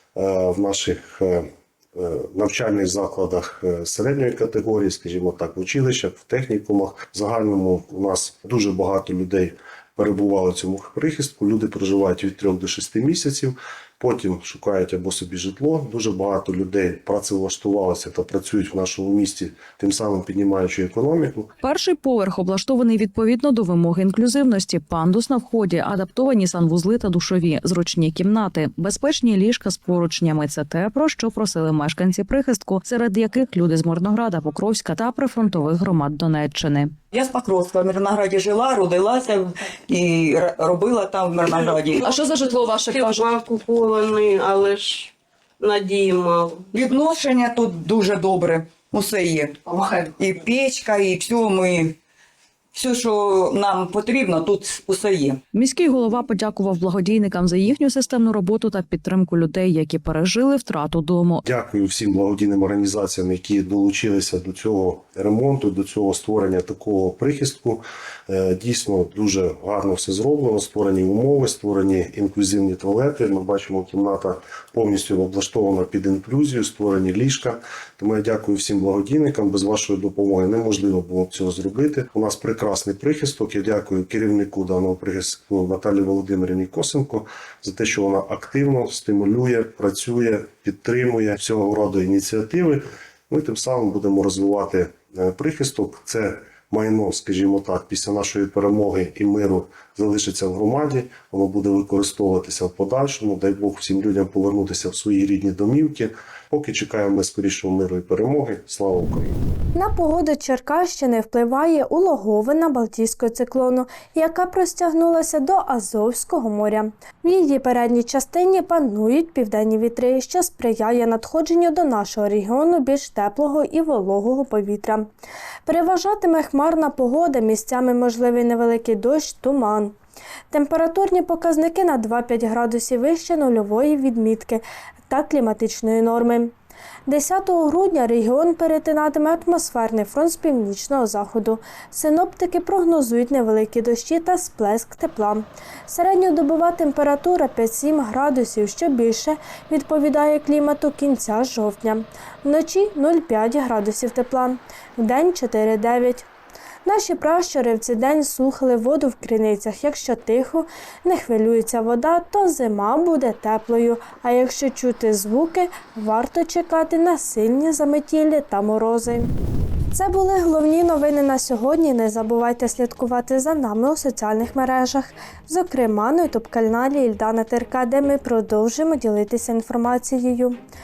в наших навчальних закладах середньої категорії, скажімо так, в училищах, в технікумах. В загальному у нас дуже багато людей перебували в цьому прихистку. Люди проживають від 3 до 6 місяців. Потім шукають або собі житло. Дуже багато людей працевлаштувалися та працюють в нашому місті, тим самим піднімаючи економіку. Перший поверх облаштований відповідно до вимоги інклюзивності. Пандус на вході, адаптовані санвузли та душові, зручні кімнати, безпечні ліжка з поручнями. Це те, про що просили мешканці прихистку, серед яких люди з Мирнограда, Покровська та прифронтових громад Донеччини. Я з Покровська в Мирнограді жила, родилася і робила там в Мирнограді. А що за житло ваше Хіба купований, але ж надії мало. Відношення тут дуже добре. Усе є. І печка, і все ми. Все, що нам потрібно, тут усе є. Міський голова подякував благодійникам за їхню системну роботу та підтримку людей, які пережили втрату дому. Дякую всім благодійним організаціям, які долучилися до цього ремонту, до цього створення такого прихистку. Е, Дійсно дуже гарно все зроблено. Створені умови, створені інклюзивні туалети. Ми бачимо, кімната повністю облаштована під інклюзію, створені ліжка. Тому я дякую всім благодійникам. Без вашої допомоги неможливо було б цього зробити. У нас прекрасний прихисток. Я дякую керівнику даного прихистку Наталі Володимирівні Косенко за те, що вона активно стимулює, працює, підтримує всього роду ініціативи. Ми тим самим будемо розвивати е, прихисток. Це майно, скажімо так, після нашої перемоги і миру залишиться в громаді. Воно буде використовуватися в подальшому. Дай Бог всім людям повернутися в свої рідні домівки. Поки чекаємо скорішого миру і перемоги. Слава Україні! На погоду Черкащини впливає улоговина Балтійського циклону, яка простягнулася до Азовського моря. В її передній частині панують південні вітри, що сприяє надходженню до нашого регіону більш теплого і вологого повітря. Переважатиме хмарна погода, місцями можливий невеликий дощ, туман. Температурні показники на 2-5 градусів вище нульової відмітки та кліматичної норми. 10 грудня регіон перетинатиме атмосферний фронт з північного заходу. Синоптики прогнозують невеликі дощі та сплеск тепла. Середньодобова температура 5-7 градусів, що більше відповідає клімату кінця жовтня. Вночі 0,5 градусів тепла, вдень 4-9. Наші пращури в цей день слухали воду в криницях. Якщо тихо, не хвилюється вода, то зима буде теплою. А якщо чути звуки, варто чекати на сильні заметілі та морози. Це були головні новини на сьогодні. Не забувайте слідкувати за нами у соціальних мережах, зокрема на ютуб-каналі Ільдана ТРК, де ми продовжимо ділитися інформацією.